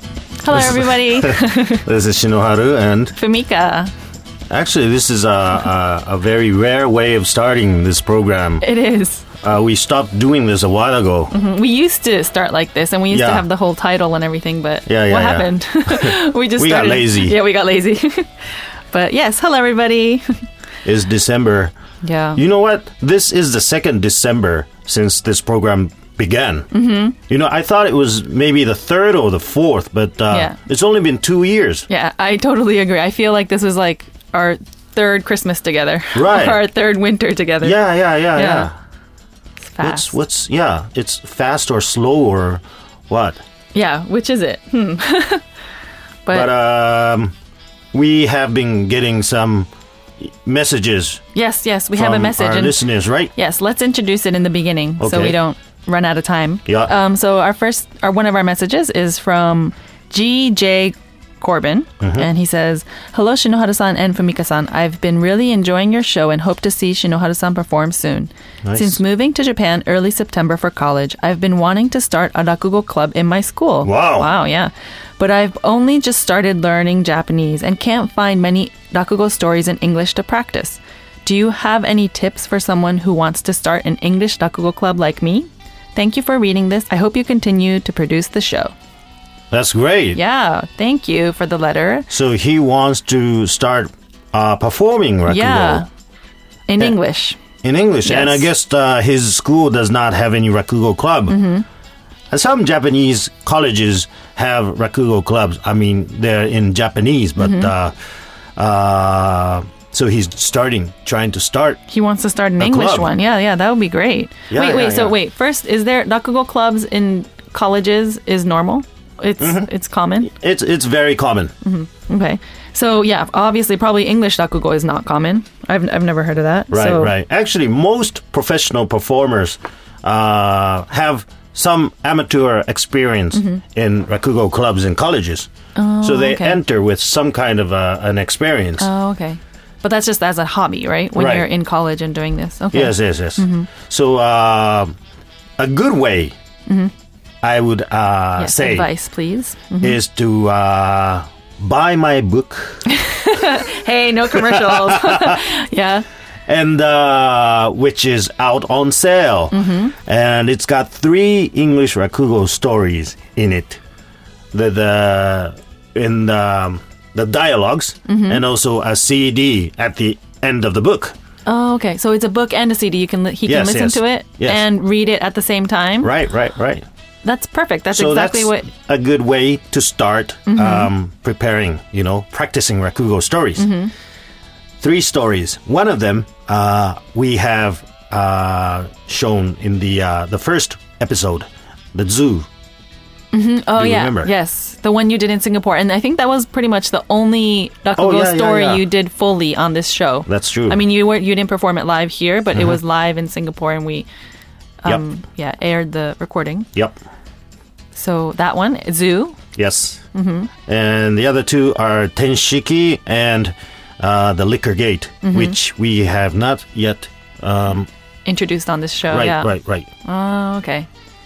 Hello, everybody. This is Shinoharu, and Fumika. actually, this is a, a, a very rare way of starting this program. It is. Uh, we stopped doing this a while ago. We used to start like this, and we used to Yeah. have the whole title and everything. But Yeah, yeah, what yeah. happened? we just We got started- lazy. Yeah, we got lazy. but yes, hello, everybody. It's December. yeah. You know what? This is the second December since this program began. Mm-hmm. You know, I thought it was maybe the third or the fourth, but uh, Yeah. it's only been two years. yeah, I totally agree. I feel like this is like our third Christmas together, Right. or our third winter together. Yeah, yeah, yeah, yeah. Yeah, It's What's fast. what's yeah? It's fast or slow or what? yeah, which is it? Hmm. but But um, we have been getting some messages yes, yes, we have a from message. our and- listeners, right? Yes, let's introduce it in the beginning so Okay. we don't run out of time. Yeah. Um, so our first, our one of our messages is from G.J. Corbin, Uh-huh. and he says, "Hello, Shinoharu-san and Fumika-san. I've been really enjoying your show and hope to see Shinoharu-san perform soon. Nice. Since moving to Japan early September for college, I've been wanting to start a rakugo club in my school. Wow. Wow, yeah. But I've only just started learning Japanese and can't find many rakugo stories in English to practice. Do you have any tips for someone who wants to start an English rakugo club like me? Thank you for reading this. I hope you continue to produce the show. That's great. Yeah, thank you for the letter. So he wants to start uh, performing rakugo Eh. Yeah. In English. in English, and I Yes. guess uh, his school does not have any rakugo club. Mm-hmm. Uh, Some Japanese colleges have rakugo clubs. I mean, they're in Japanese, but Mm-hmm. uh, uh, so he's starting, trying to start. He wants to start an A English club. one. Yeah, yeah, that would be great. Yeah, wait, wait, yeah, so yeah. wait. First, is there rakugo clubs in colleges is normal? It's Mm-hmm. it's common. It's it's very common. Okay. So yeah, obviously probably English rakugo is not common. I've I've never heard of that. Right, so, right. Actually, most professional performers uh, have some amateur experience in rakugo clubs and colleges. so they Mm-hmm. Oh, okay. enter with some kind of uh, an experience. Oh, okay. But that's just as a hobby, right? When Right. you're in college and doing this. Okay. Mm-hmm. Yes, yes, yes. So uh, a good way, Mm-hmm. I would uh, Yes, say, advice, please. is to uh, buy my book. Hey, no commercials. yeah. and uh, which is out on sale. And it's got three English rakugo stories in it. The the in the the dialogues and also a CD at the end of the book. Oh, okay. So it's a book and a CD. You can li- he Yes, can listen yes. to it Yes. and read it at the same time. Right, right, right. That's perfect. That's So exactly that's what. Mm-hmm. a good way to start um, preparing. You know, practicing rakugo stories. Mm-hmm. Three stories. One of them uh, we have uh, shown in the uh, the first episode, the zoo. Oh you yeah. remember? Yes, the one you did in Singapore, and I think that was pretty much the only rakugo Oh, yeah, yeah, story yeah. you did fully on this show. That's true. I mean, you weren't you didn't perform it live here, but it Uh-huh. was live in Singapore, and we um, yeah aired the recording. Yep. So that one, Zoo. Yes. Mm-hmm. And the other two are Tenshiki and uh, the Liquor Gate, Mm-hmm. which we have not yet. Um, Introduced on this show, right, yeah. right, right. Oh, okay. So,